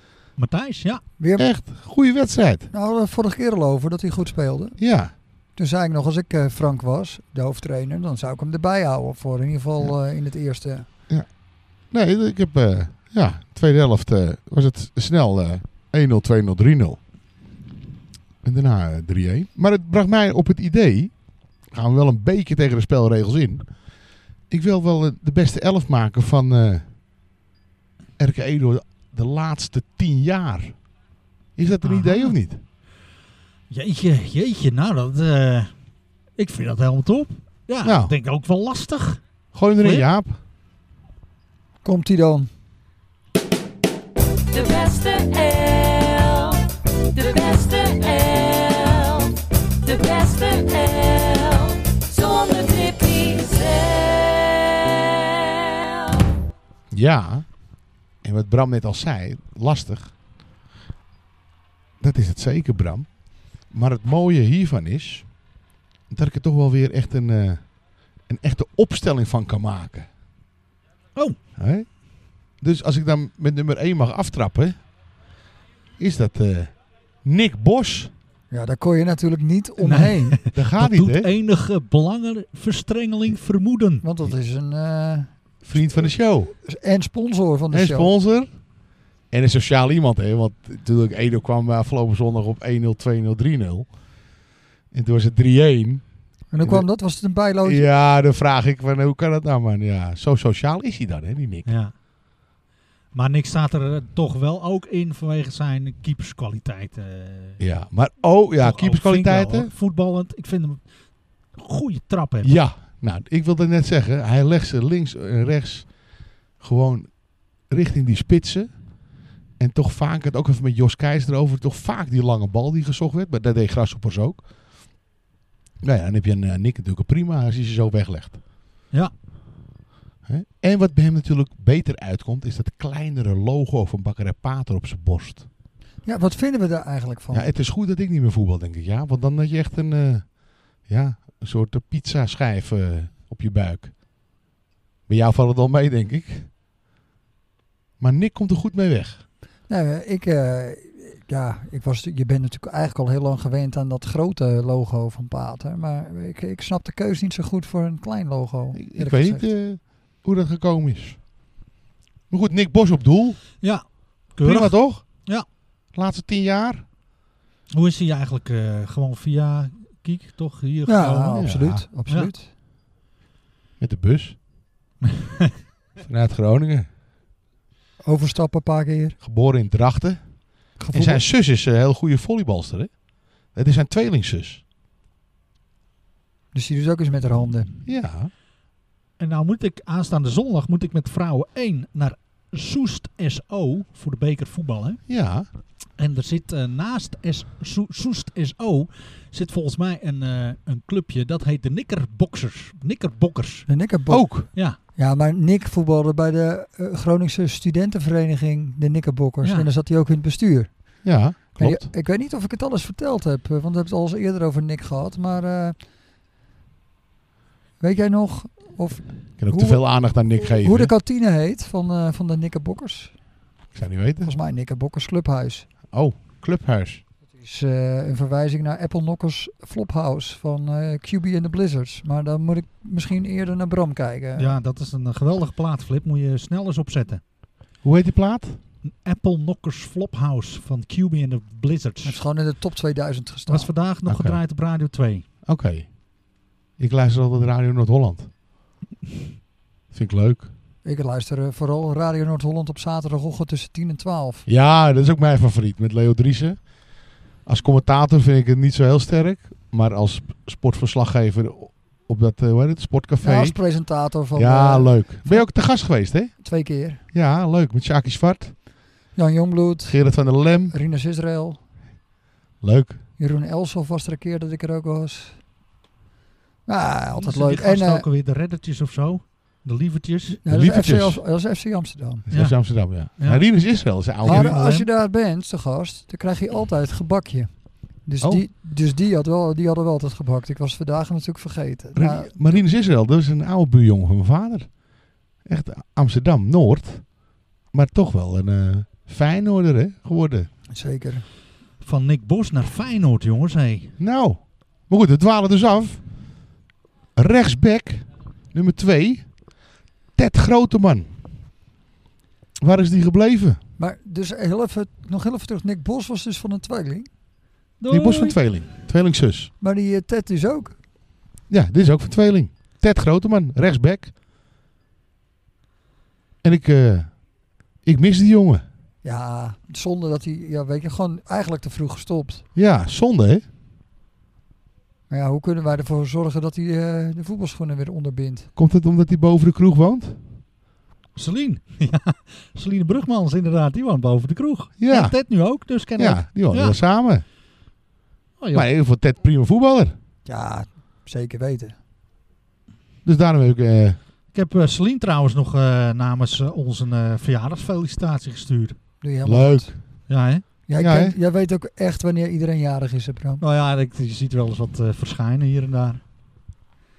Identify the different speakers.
Speaker 1: Matthijs, ja.
Speaker 2: Weer
Speaker 3: Echt, goede wedstrijd.
Speaker 2: Nou, we hadden het vorige keer al over dat hij goed speelde.
Speaker 3: Ja,
Speaker 2: Toen zei ik nog, als ik eh, Frank was, de hoofdtrainer, dan zou ik hem erbij houden. Voor in ieder geval eh, in het eerste.
Speaker 3: nee, ik heb, eh, ja, tweede helft eh, was het snel eh, 1-0, 2-0, 3-0. En daarna eh, 3-1. Maar het bracht mij op het idee, gaan we wel een beetje tegen de spelregels in. Ik wil wel eh, de beste elf maken van eh RK Edo de laatste tien jaar. Is dat een
Speaker 1: Aha.
Speaker 3: idee of niet?
Speaker 1: Jeetje, jeetje. Nou, dat... eh, ik vind dat helemaal top. Ja,
Speaker 3: Nou.
Speaker 1: ik denk ook wel lastig.
Speaker 3: Gooi hem erin,
Speaker 1: Goeie.
Speaker 3: Jaap.
Speaker 2: Komt hij dan?
Speaker 4: De beste elf. De beste elf. De beste elf. Zonder trippie zelf.
Speaker 3: Ja, en wat Bram net al zei, lastig. Dat is het zeker, Bram. Maar het mooie hiervan is dat ik er toch wel weer echt een, eh, een echte opstelling van kan maken.
Speaker 1: Oh.
Speaker 3: Hè? Dus als ik dan met nummer 1 mag aftrappen, is dat eh, Nick Bos.
Speaker 2: Ja, daar kon je natuurlijk niet omheen.
Speaker 3: Daar gaat
Speaker 1: dat
Speaker 3: hij,
Speaker 1: doet
Speaker 3: hè?
Speaker 1: enige belangenverstrengeling vermoeden.
Speaker 2: Want dat is een... eh,
Speaker 3: Vriend van de show.
Speaker 2: en sponsor van de
Speaker 3: en
Speaker 2: show.
Speaker 3: sponsor. En een sociaal iemand, hè? Want natuurlijk, Edo kwam eh, afgelopen zondag op 1-0, 2-0, 3-0. En toen was het 3-1.
Speaker 2: en dan kwam dat, was het een bijlootje?
Speaker 3: Ja, dan vraag ik van hoe kan dat nou, man? Ja, zo sociaal is hij dan, hè, die Nick?
Speaker 1: Ja. Maar Nick staat er eh, toch wel ook in vanwege zijn keeperskwaliteit. eh.
Speaker 3: Ja, maar oh ja,
Speaker 1: Toch ook, vind ik wel,
Speaker 3: keeperskwaliteiten.
Speaker 1: hoor. Voetballend, ik vind hem een goede trap hebben.
Speaker 3: Ja, nou, ik wilde net zeggen, hij legt ze links en rechts gewoon richting die spitsen. En toch vaak, het ook even met Jos Keijs erover, toch vaak die lange bal die gezocht werd. Maar dat deed Grasshoppers ook. Nou ja, dan heb je een eh, Nick natuurlijk een prima als je ze zo weglegt.
Speaker 1: Ja.
Speaker 3: Hè? En wat bij hem natuurlijk beter uitkomt, is dat kleinere logo van Bakkerij Pater op zijn borst.
Speaker 2: Ja, wat vinden we daar eigenlijk van?
Speaker 3: Ja, het is goed dat ik niet meer voetbal, denk ik. Ja, want dan had je echt een, eh, ja, een soort eh, pizzaschijf eh, op je buik. Bij jou valt het al mee, denk ik. Maar Nick komt er goed mee weg.
Speaker 2: Nou, eh, ik, eh, ja, ik was, je bent natuurlijk eigenlijk al heel lang gewend aan dat grote logo van Pater. Maar ik, ik snap de keuze niet zo goed voor een klein logo.
Speaker 3: Ik, ik
Speaker 2: eerlijk
Speaker 3: weet
Speaker 2: gezegd.
Speaker 3: niet eh, hoe dat gekomen is. Maar goed, Nick Bos op doel.
Speaker 1: Ja, keurig.
Speaker 3: Prima toch?
Speaker 1: Ja.
Speaker 3: Laatste tien jaar.
Speaker 1: Hoe is hij eigenlijk eh, gewoon via Kiek toch hier
Speaker 3: eh,
Speaker 2: ja,
Speaker 1: gekomen?
Speaker 2: absoluut. absoluut.
Speaker 3: Met de bus. Vanuit Groningen.
Speaker 2: Overstappen een paar keer.
Speaker 3: Geboren in Drachten. En
Speaker 2: Gevoel.
Speaker 3: zijn zus is een heel goede volleybalster. Hè? Het is zijn tweelingzus.
Speaker 2: Dus die doet ook eens met haar handen.
Speaker 3: Ja.
Speaker 1: En nou moet ik aanstaande zondag moet ik met vrouwen 1 naar Soest SO voor de beker voetbal. Hè?
Speaker 3: Ja.
Speaker 1: En er zit eh, naast S Soe- Soest SO zit volgens mij een, eh, een clubje dat heet de Nikkerboxers. Nikkerbokkers.
Speaker 2: De Nikkerbok.
Speaker 3: Ook.
Speaker 1: Ja,
Speaker 2: Ja, maar Nick voetbalde bij de eh, Groningse studentenvereniging, de Nikkerbokkers.
Speaker 1: Ja.
Speaker 2: En dan zat hij ook in het bestuur.
Speaker 3: Ja,
Speaker 2: En die-
Speaker 3: klopt.
Speaker 2: ik weet niet of ik het alles verteld heb, eh, want we hebben het al eens eerder over Nick gehad. Maar eh, weet jij nog of,
Speaker 3: Ik kan ook
Speaker 2: Hoe-
Speaker 3: te veel aandacht aan Nick geven.
Speaker 2: hoe de
Speaker 3: hè?
Speaker 2: kantine heet van, eh, van de Nikkerbokkers?
Speaker 3: Ik zou niet weten.
Speaker 2: Volgens mij Nikkerbokkers Clubhuis.
Speaker 3: Oh, Clubhuis.
Speaker 2: Het is eh, een verwijzing naar Apple Knockers Flophouse van eh, QB and the Blizzards. Maar dan moet ik misschien eerder naar Bram kijken.
Speaker 1: ja, dat is een eh, geweldige plaatflip. Moet je snel eens opzetten.
Speaker 3: Hoe heet die plaat?
Speaker 1: Apple Knockers Flophouse van QB en de
Speaker 2: Hij heeft
Speaker 1: Blizzards.
Speaker 2: gewoon in de top 2000 gestaan.
Speaker 1: Was vandaag nog
Speaker 3: Oké.
Speaker 1: gedraaid op Radio 2.
Speaker 3: Oké. Ik luister altijd Radio Noord-Holland. Vind ik leuk.
Speaker 2: Ik luister eh, vooral Radio Noord-Holland op zaterdagochtend tussen 10 en 12.
Speaker 3: Ja, dat is ook mijn favoriet met Leo Driessen. Als commentator vind ik het niet zo heel sterk. Maar als sportverslaggever op dat eh, hoe heet het, sportcafé.
Speaker 2: Ja,
Speaker 3: Ja,
Speaker 2: als presentator van eh,
Speaker 3: leuk. Ben je ook te gast geweest, hè?
Speaker 2: twee keer.
Speaker 3: Ja, leuk. Met Sjaki Zwart,
Speaker 2: Jan Jongbloed,
Speaker 3: Gerard van der Lem.
Speaker 2: Rinus Israël,
Speaker 3: Leuk.
Speaker 2: Jeroen Elsof was er een keer dat ik er ook was. Nou, altijd
Speaker 1: Zijn
Speaker 2: leuk.
Speaker 1: Die
Speaker 2: En,
Speaker 1: gast
Speaker 2: eh
Speaker 1: ook alweer de reddertjes of zo. De lievertjes.
Speaker 2: ja, dat, is FC,
Speaker 3: Lievertjes.
Speaker 2: Amst- dat is FC Amsterdam.
Speaker 3: Dat
Speaker 1: Ja.
Speaker 3: is Amsterdam, ja.
Speaker 1: Ja.
Speaker 3: ja. Rinus Israël is een oude.
Speaker 2: Maar
Speaker 1: Jeroen
Speaker 2: als je
Speaker 1: Lem.
Speaker 2: daar bent, te gast, dan krijg je altijd gebakje. Dus,
Speaker 3: Oh.
Speaker 2: die, dus die, had wel, die hadden wel altijd gebakt. Ik was vandaag natuurlijk vergeten.
Speaker 3: Rin-
Speaker 2: Nou,
Speaker 3: maar Rinus Israël, dat is een oude buurjongen van mijn vader. Echt Amsterdam, Noord. Maar toch wel een eh Feyenoorder hè, geworden.
Speaker 2: zeker.
Speaker 1: Van Nick Bos naar Feyenoord, jongens. Hey.
Speaker 3: Nou, maar goed, we dwalen dus af. Rechtsback, nummer 2. Ted Groteman. Waar is die gebleven?
Speaker 2: Maar dus heel even, nog heel even terug. Nick Bos was dus van een tweeling.
Speaker 3: Die Bos van Tweeling. Tweelingzus.
Speaker 2: Maar die eh, Ted is ook.
Speaker 3: Ja, dit is ook van Tweeling. Ted Groteman, rechtsback. En ik, eh, ik mis die jongen.
Speaker 2: Ja, zonder dat hij, ja, weet je, gewoon eigenlijk te vroeg gestopt.
Speaker 3: Ja, zonde hè?
Speaker 2: Maar ja, hoe kunnen wij ervoor zorgen dat hij eh, de voetbalschoenen weer onderbindt?
Speaker 3: Komt het omdat hij boven de kroeg woont?
Speaker 1: Celine. Ja, Celine Brugmans inderdaad. Die woont boven de kroeg.
Speaker 3: Ja.
Speaker 1: En Ted nu ook, dus ken ik.
Speaker 3: Ja, die wonen
Speaker 1: Ja.
Speaker 3: wel samen.
Speaker 1: Oh, joh.
Speaker 3: Maar in ieder geval Ted prima voetballer.
Speaker 2: Ja, zeker weten.
Speaker 3: Dus daarom heb ik... eh,
Speaker 1: Ik heb eh, Celine trouwens nog eh, namens eh, ons een eh, verjaardagsfelicitatie gestuurd.
Speaker 2: Doe je helemaal
Speaker 3: leuk.
Speaker 2: goed.
Speaker 1: Ja, hè?
Speaker 2: Jij,
Speaker 3: Ja,
Speaker 2: kent-
Speaker 3: hè?
Speaker 2: jij weet ook echt wanneer iedereen jarig is, hè, Bram.
Speaker 1: Nou ja, ik, je ziet wel eens wat eh, verschijnen hier en daar.